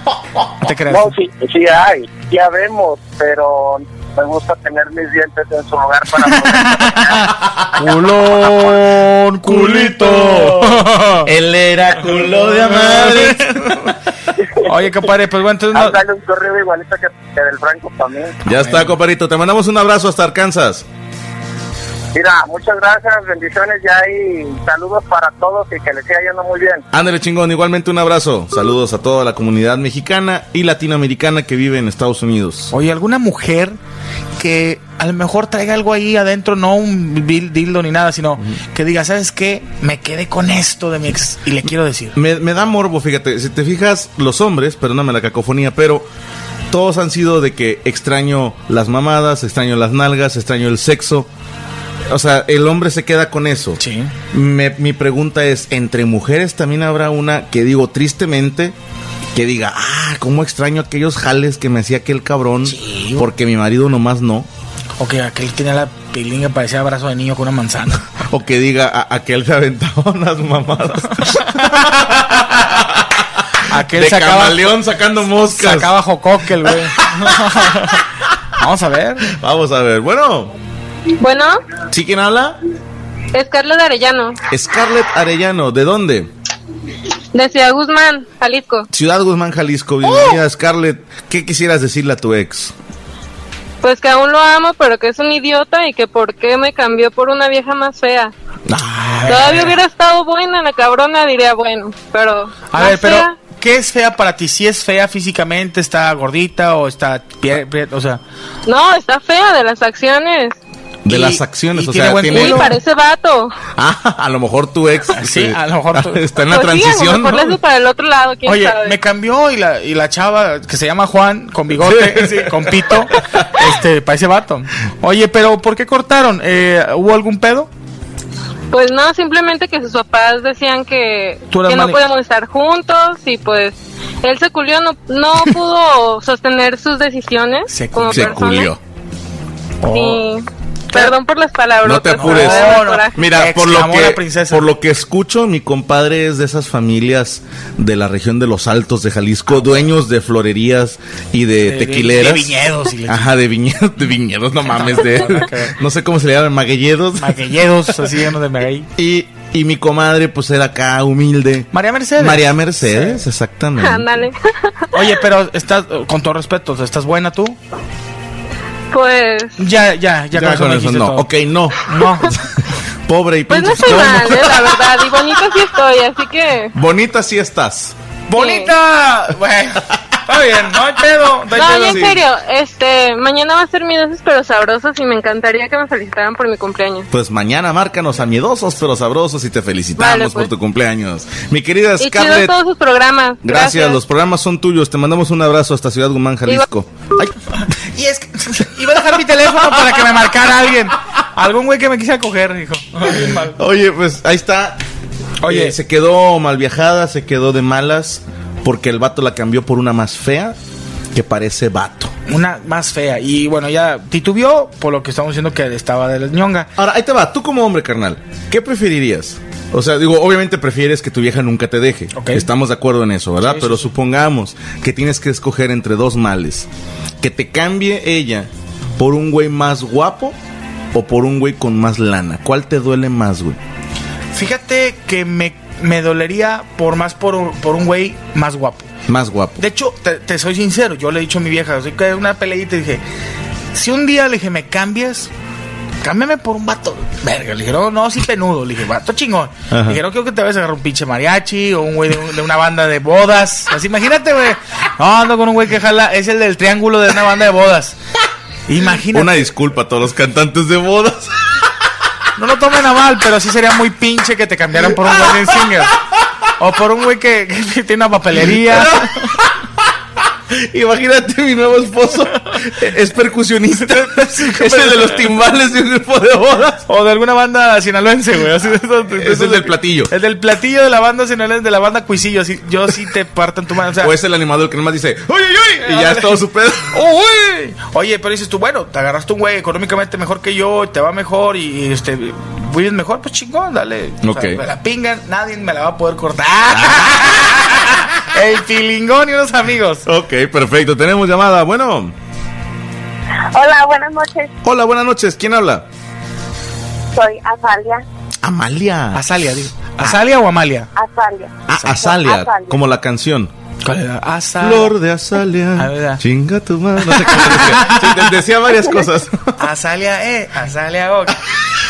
No te creas. No, sí, sí hay, ya vemos, pero me gusta tener mis dientes en su lugar para Culón, culito. Él era culo de amable. Oye, compadre, pues bueno, entonces no- Dale Ah, un correo igualito que, que del Franco también. Ya está, compadrito. Te mandamos un abrazo hasta Arkansas. Mira, muchas gracias, bendiciones ya y saludos para todos y que les siga yendo muy bien. Ándale, chingón. Igualmente un abrazo. Saludos a toda la comunidad mexicana y latinoamericana que vive en Estados Unidos. Oye, alguna mujer que a lo mejor traiga algo ahí adentro, no un bil- dildo ni nada, sino que diga, ¿sabes qué? Me quedé con esto de mi ex y le quiero decir. Me, me da morbo, fíjate. Si te fijas, los hombres, perdóname la cacofonía, pero todos han sido de que extraño las mamadas, extraño las nalgas, extraño el sexo. O sea, el hombre se queda con eso. Sí. Me- mi pregunta es, ¿entre mujeres también habrá una que digo tristemente? Que diga, ah, cómo extraño aquellos jales que me hacía aquel cabrón. Sí. Porque mi marido nomás no. O que aquel tenía la pilinga parecía brazo de niño con una manzana. O que diga, "A- aquel se aventaba unas mamadas. Aquel de sacaba- camaleón sacando moscas. Sacaba jocoque el güey. Vamos a ver. Vamos a ver, bueno. Bueno, ¿Sí quién habla? es Carlos de Arellano, Scarlett Arellano, ¿de dónde? de Ciudad Guzmán, Jalisco. Ciudad Guzmán, Jalisco. Oh. Bienvenida, Scarlett. ¿Qué quisieras decirle a tu ex? Pues que aún lo amo, pero que es un idiota y que por qué me cambió por una vieja más fea. Todavía hubiera estado buena la cabrona, diría bueno, pero... A más ver, pero fea, ¿qué es fea para ti? ¿Si es fea físicamente, está gordita o está pie- pie- o sea, No, está fea de las acciones. De Y- las acciones, y o tiene sea, buen tiene. Sí, Pero- parece vato. Ah, a lo mejor tu ex. Sí, eh, a lo mejor tu- Está en la Pues sí, a lo transición. mejor ¿no? le hace para el otro lado, quién Oye, sabe. me cambió y la, y la chava que se llama Juan, con bigote, Sí, sí. con pito, este, parece vato. Oye, pero ¿por qué cortaron? Eh, ¿Hubo algún pedo? Pues no, simplemente que sus papás decían que, Tú eras que no mani- podíamos estar juntos y pues él se culió, no, no pudo sostener sus decisiones Se como Se persona. culió. Sí. Perdón por las palabras. No te apures. no. Mira, por lo, Exclamó que, la princesa. por lo que escucho, mi compadre es de esas familias de la región de los Altos de Jalisco, dueños de florerías y de, de- tequileras. de viñedos y la Ajá, de viñedos, de viñedos, no mames, de... No sé cómo se le llaman, maguelledos. Maquilledos, así llenos de maguey. Y, y mi comadre, pues era acá humilde. María Mercedes. María Mercedes, exactamente. Ándale. Oye, pero estás, con todo respeto, o sea, ¿estás buena tú? pues, Ya, ya, Ya ya, con me eso dijiste no. todo. Ok, no. No. Pobre y pues no pinche estoy estómago. mal, eh, la verdad. Y bonita sí estoy, así que. Bonita sí estás. ¡Bonita! Bueno, está bien, no hay pedo. No hay No, pedo. y en Sí. serio, este, mañana va a ser mi dosis pero sabrosos y me encantaría que me felicitaran por mi cumpleaños. Pues mañana márcanos a miedosos pero sabrosos y te felicitamos Vale, pues. por tu cumpleaños. Mi querida Y chidos Scarlett, todos sus programas. gracias. los programas son tuyos. Te mandamos un abrazo hasta Ciudad Guzmán, Jalisco. Ay, Y es que iba a dejar mi teléfono para que me marcara alguien. Algún güey que me quisiera coger, dijo. Bien mal. oye, pues ahí está. Oye. Oye, se quedó mal viajada, se quedó de malas porque el vato la cambió por una más fea que parece vato. Una más fea. Y bueno, ya titubió por lo que estamos diciendo que estaba de la ñonga. Ahora, ahí te va, tú como hombre, carnal, ¿qué preferirías? O sea, digo, obviamente prefieres que tu vieja nunca te deje. Ok. Estamos de acuerdo en eso, ¿verdad? Sí, Pero supongamos que tienes que escoger entre dos males. Que te cambie ella por un güey más guapo o por un güey con más lana. ¿Cuál te duele más, güey? Fíjate que me, me dolería por más por, por un güey más guapo. Más guapo. De hecho, te, te soy sincero, yo le he dicho a mi vieja, así que una peleita y dije, si un día le dije, me cambias, cámbiame por un vato. Verga, le dije, no, no, sí penudo, le dije, vato chingón. Ajá. Le dije, no creo que te vayas a agarrar un pinche mariachi o un güey de, un- de una banda de bodas. Así, imagínate, güey. No, ando con un güey que jala, es el del triángulo de una banda de bodas. Imagínate. Una disculpa a todos los cantantes de bodas. No lo tomen a mal, pero sí sería muy pinche que te cambiaran por un wedding singer. O por un güey que, que tiene una papelería. Imagínate mi nuevo esposo. Es percusionista. Es el de los timbales de un grupo de bodas. O de alguna banda sinaloense, güey. Así de esos- de Es esos el de- del platillo. El del platillo de la banda sinaloense, de la banda Cuisillo. Así, yo sí te partan tu mano. O sea, O es el animador que nomás dice, ¡Uy, uy, uy! Y ya es todo su pedo. ¡Uy! Oye, pero dices tú, bueno, te agarraste un güey económicamente mejor que yo, te va mejor y este, vives mejor, pues chingón, dale. O sea, Ok. Ah. me la pingan, nadie me la va a poder cortar. El tilingón y unos amigos. Ok, perfecto. Tenemos llamada. Bueno. Hola, buenas noches. Hola, buenas noches. ¿Quién habla? Soy Azalia. Amalia. Azalia, digo. ¿Azalia o Amalia? Azalia. Ah, Azalia, Azalia. como la canción. Azalia. Flor de Azalia. Chinga tu madre. No sé cómo decía. Sí, de- decía varias cosas. Azalia, eh, Azalia, ok.